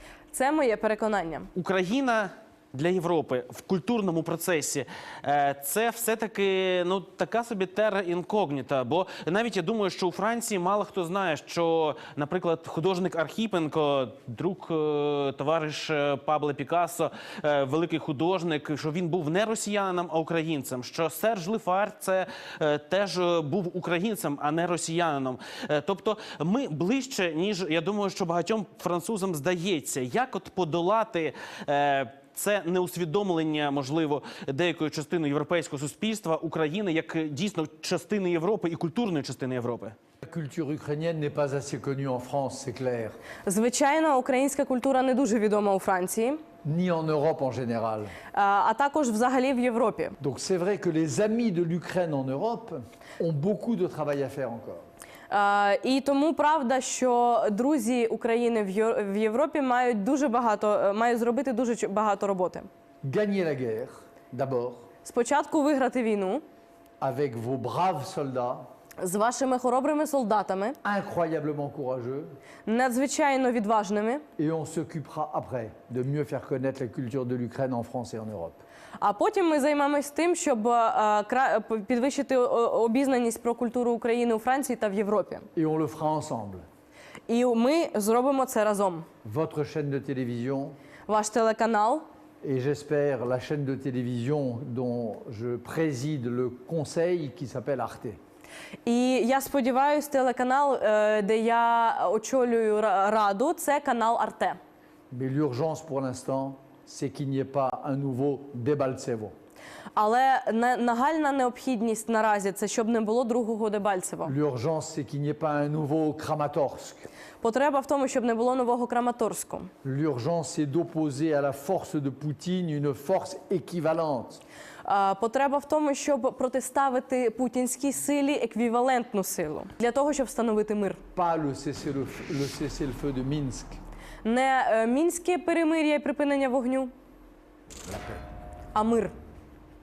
Це моє переконання. Україна для Європи в культурному процесі е, це все-таки ну така собі терра інкогніта. Бо навіть я думаю, що у Франції мало хто знає, що, наприклад, художник Архіпенко, друг е, товариш е, Пабло Пікассо, великий художник, що він був не росіянином, а українцем. Що Серж Лифар це теж був українцем, а не росіянином. Тобто, ми ближче, ніж я думаю, що багатьом французам здається, як от подолати. Це неусвідомлення, можливо, деякої частини європейського суспільства України як е, дійсно частини Європи і культурної частини Європи. La culture ukrainienne n'est pas assez connue en France, c'est clair, Звичайно, українська культура не дуже відома у Франції, ni en Europe en général. а, а також взагалі в Європі. Donc c'est vrai que les amis de l'Ukraine en Europe ont beaucoup de travail à faire encore. Е, І тому правда, що друзі України в Єв- Європі мають дуже багато е, мають зробити дуже багато роботи. Gagner la guerre, d'abord, Спочатку виграти війну. Avec vos braves soldats, з вашими хоробрими солдатами, incroyablement courageux, надзвичайно відважними. et on s'occupera après de mieux faire connaître la culture de l'Ukraine en France et en Europe. А потім ми займемось тим, щоб е, п- підвищити обізнаність про культуру України у Франції та в Європі. Et on le fera ensemble. І ми зробимо це разом. Votre chaîne de télévision Ваш телеканал et j'espère la chaîne de télévision dont je préside le conseil qui s'appelle Arte. І я сподіваюся, телеканал, е, де я очолюю ра- раду, це канал Арте. N'y ait pas un nouveau Debaltsevo. Але на- нагальна необхідність наразі це щоб не було другого Дебальцева. L'urgence, c'est qu'il n'y ait pas un nouveau Kramatorsk. Потреба в тому, щоб не було нового Краматорську. L'urgence, c'est d'opposer à la force de Poutine une force équivalente. Потреба в тому, щоб протиставити путінській силі еквівалентну силу для того, щоб встановити мир. Pas le cessez-le-feu de Minsk, Не е, мінське перемир'я і припинення вогню, а мир.